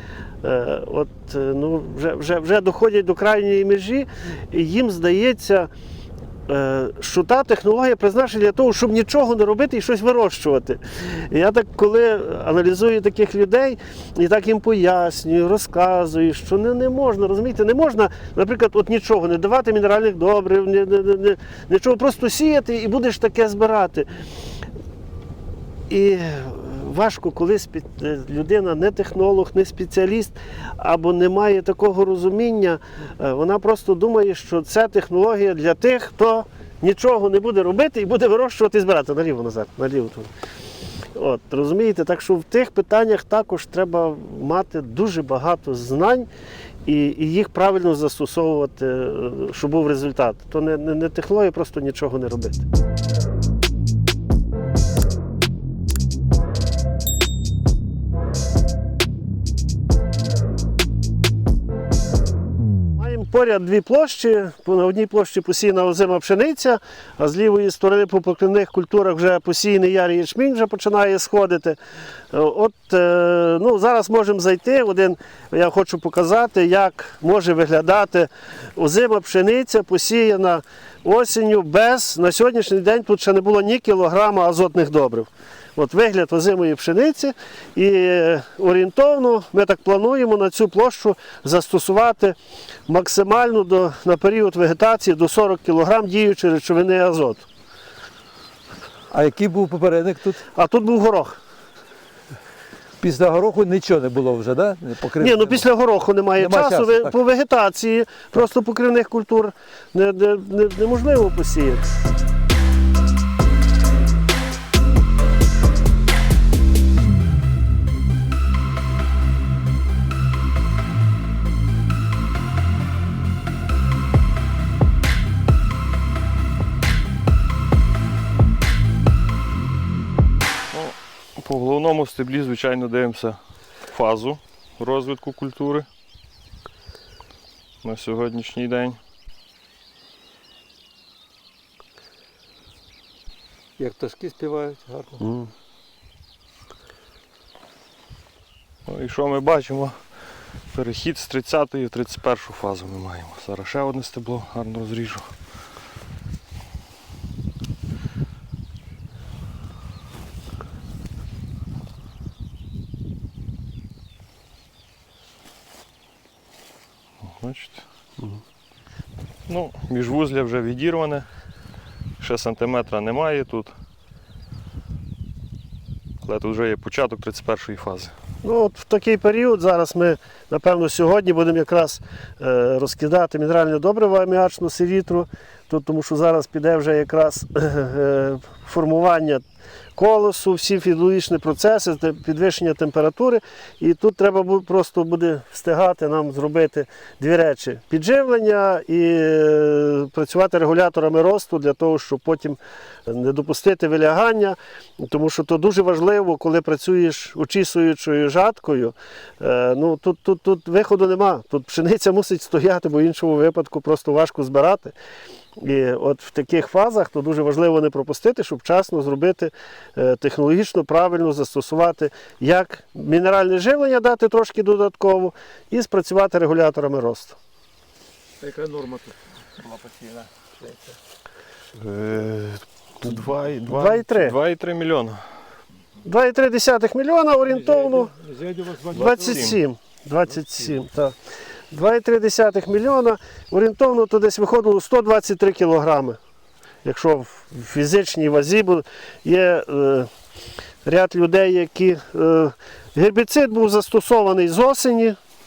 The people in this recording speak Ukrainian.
е, от, е, ну, вже, вже, вже доходять до крайньої межі, і їм здається. Е, Що та технологія призначена для того, щоб нічого не робити і щось вирощувати. Я так, коли аналізую таких людей і так їм пояснюю, розказую, що не, не можна, розумієте, не можна, наприклад, от нічого не давати мінеральних добрив, не, не, не, нічого просто сіяти і будеш таке збирати. І важко, коли е, людина не технолог, не спеціаліст або не має такого розуміння, е, вона просто думає, що це технологія для тих, хто нічого не буде робити і буде вирощувати і збирати. Наліво назад, наліво тут. От, розумієте, так що в тих питаннях також треба мати дуже багато знань і, і їх правильно застосовувати, е, щоб був результат. То не, не, не технологія, просто нічого не робити. Поряд дві площі. На одній площі посіяна озима пшениця, а з лівої сторони по покривних культурах вже посіяний ярий ячмінь вже починає сходити. От е, ну, зараз можемо зайти. Один я хочу показати, як може виглядати озима пшениця, посіяна осінню без на сьогоднішній день тут ще не було ні кілограма азотних добрив. От вигляд озимої пшениці і е, орієнтовно ми так плануємо на цю площу застосувати максимально до, на період вегетації до 40 кг діючої речовини азоту. А який був попередник тут? А тут був горох. Після гороху нічого не було вже, да? Покрив- Ні, ну після гороху немає немає часу. часу, по вегетації просто покривних культур не, не, не, неможливо посіяти. По головному стеблі, звичайно, дивимося фазу розвитку культури на сьогоднішній день. Як пташки співають гарно. Ну, і що ми бачимо? Перехід з 30 в 31 фазу ми маємо. Зараз ще одне стебло гарно розріжу. Ну, міжвузля вже відірване. Ще сантиметра немає тут. Але тут вже є початок 31-ї фази. Ну, от в такий період зараз ми, напевно, сьогодні будемо якраз е, розкидати мінеральне добриво аміачну селітру, тут, тому що зараз піде вже якраз е, формування колосу, всі фізіологічні процеси, підвищення температури. І тут треба просто буде встигати нам зробити дві речі: підживлення і е, працювати регуляторами росту для того, щоб потім не допустити вилягання, тому що то дуже важливо, коли працюєш очісуючою жаткою. Е, Ну, тут, тут, тут виходу нема. Тут пшениця мусить стояти, бо в іншому випадку просто важко збирати. І от в таких фазах то дуже важливо не пропустити, щоб вчасно зробити е, технологічно правильно застосувати як мінеральне живлення дати трошки додатково і спрацювати регуляторами росту. Яка норма тут була постійна? Е, 2,3 2,3. 2,3 мільйона. 2,3 мільйона орієнтовно. 27. 27, так. 2,3 мільйона. Орієнтовно то десь виходило 123 кілограми. Якщо в фізичній вазі є е, ряд людей, які. Е, гербіцид був застосований з осені.